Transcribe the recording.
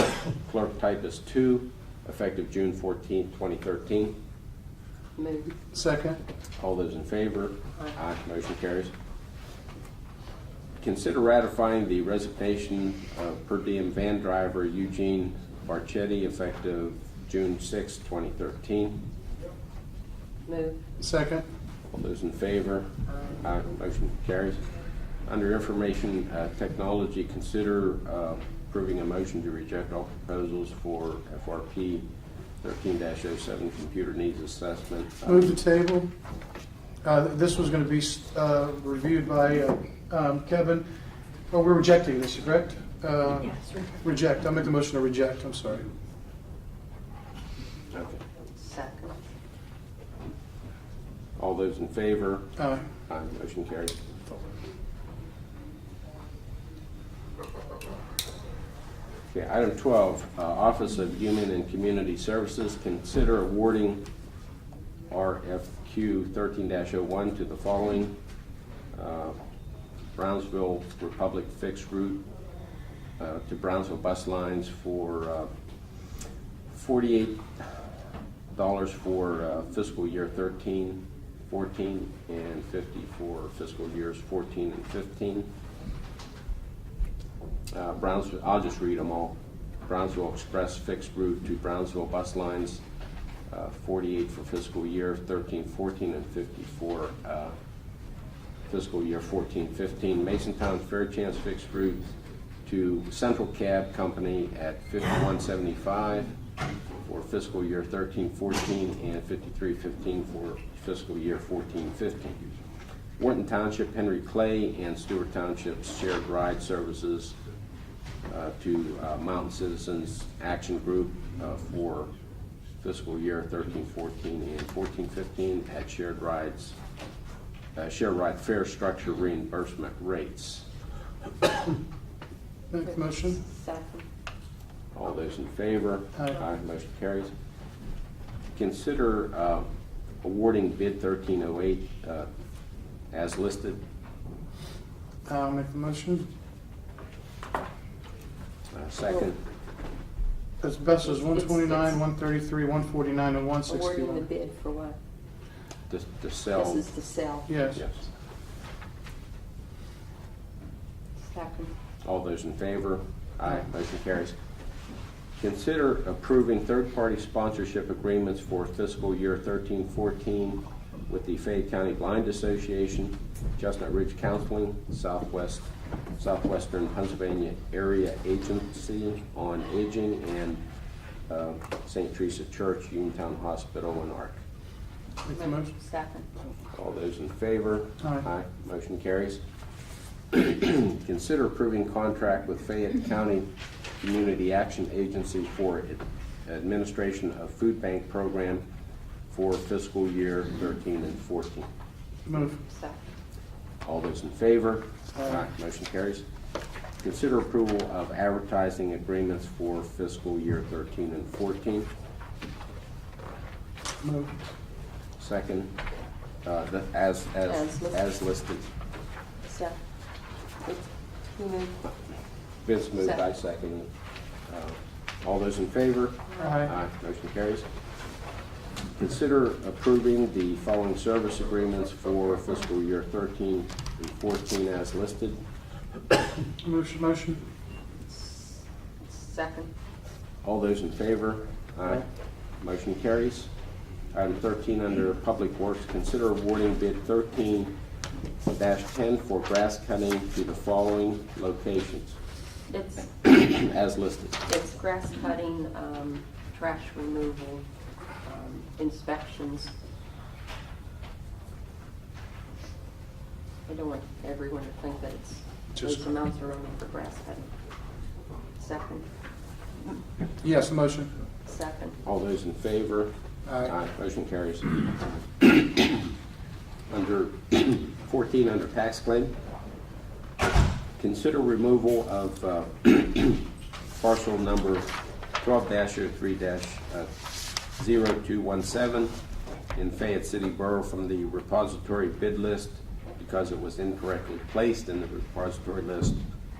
clerk typist two, effective June 14, 2013. Move. Second. All those in favor? Aye. Motion carries. Consider ratifying the resignation of per diem van driver Eugene Barchetti effective June 6, 2013. Move. Second. All those in favor? Aye. Motion carries. Under Information uh, Technology, consider uh, approving a motion to reject all proposals for FRP 13-07 Computer Needs Assessment. Move the table. Uh, This was going to be uh, reviewed by uh, um, Kevin. Oh, we're rejecting this, correct? Uh, Yes. Reject. I'll make the motion to reject. I'm sorry. Okay. Second. All those in favor? Aye. Aye. Motion carries. Okay, item 12, uh, Office of Human and Community Services, consider awarding RFQ 13-01 to the following: uh, Brownsville Republic Fixed Route uh, to Brownsville Bus Lines for uh, $48 for uh, fiscal year 13, 14, and 50 for fiscal years 14 and 15. Uh, Brownsville, I'll just read them all. Brownsville Express fixed route to Brownsville bus lines, uh, 48 for fiscal year 13, 14, and 54 uh, fiscal year 14, 15. Masontown Fairchance fixed route to Central Cab Company at 5175 for fiscal year 13, 14, and 53, 15 for fiscal year 14, 15. Wharton Township, Henry Clay, and Stewart Township's shared ride services uh, to uh, Mountain Citizens Action Group uh, for fiscal year 13, 14, and 14, 15 at shared rides, uh, shared ride fare structure reimbursement rates. Make the motion. Second. All those in favor? Aye. Motion carries. Consider uh, awarding bid 1308 uh, as listed. I'll make the motion. Uh, Second. That's best as 129, 133, 149, and Awarding the 161. bid for what? to to sell. This is the sell. Yes. Yes. Second. All those in favor? Aye. Motion carries. Consider approving third-party sponsorship agreements for fiscal year 13-14 with the Fayette County Blind Association, Chestnut Ridge Counseling, Southwest, Southwestern Pennsylvania Area Agency on Aging, and uh, St. Teresa Church, Uniontown Hospital, and ARC. Make the motion. Second. All those in favor? Aye. Motion carries. Consider approving contract with Fayette County Community Action Agency for ad- administration of food bank program for fiscal year 13 and 14. Move. Second. All those in favor? Aye. Motion carries. Consider approval of advertising agreements for fiscal year 13 and 14. Move. Second, uh, the- as, As as, listed. as listed. Second. Who moved? Vince moved, I Second. second. Uh, All those in favor? Aye. Motion carries. Consider approving the following service agreements for fiscal year 13 and 14 as listed. Motion, motion. Second. All those in favor? Aye. Motion carries. Item 13, under Public Works, consider awarding bid 13-10 for grass cutting to the following locations It's, as listed. it's grass cutting, um, trash removal, um, inspections. I don't want everyone to think that it's, Just- those amounts are only for grass cutting. Second. Yes, motion. Second. All those in favor? Aye. Motion carries. Under 14, under tax claim, consider removal of uh, parcel number uh, 12-03-0217 in Fayette City Borough from the repository bid list because it was incorrectly placed in the repository list,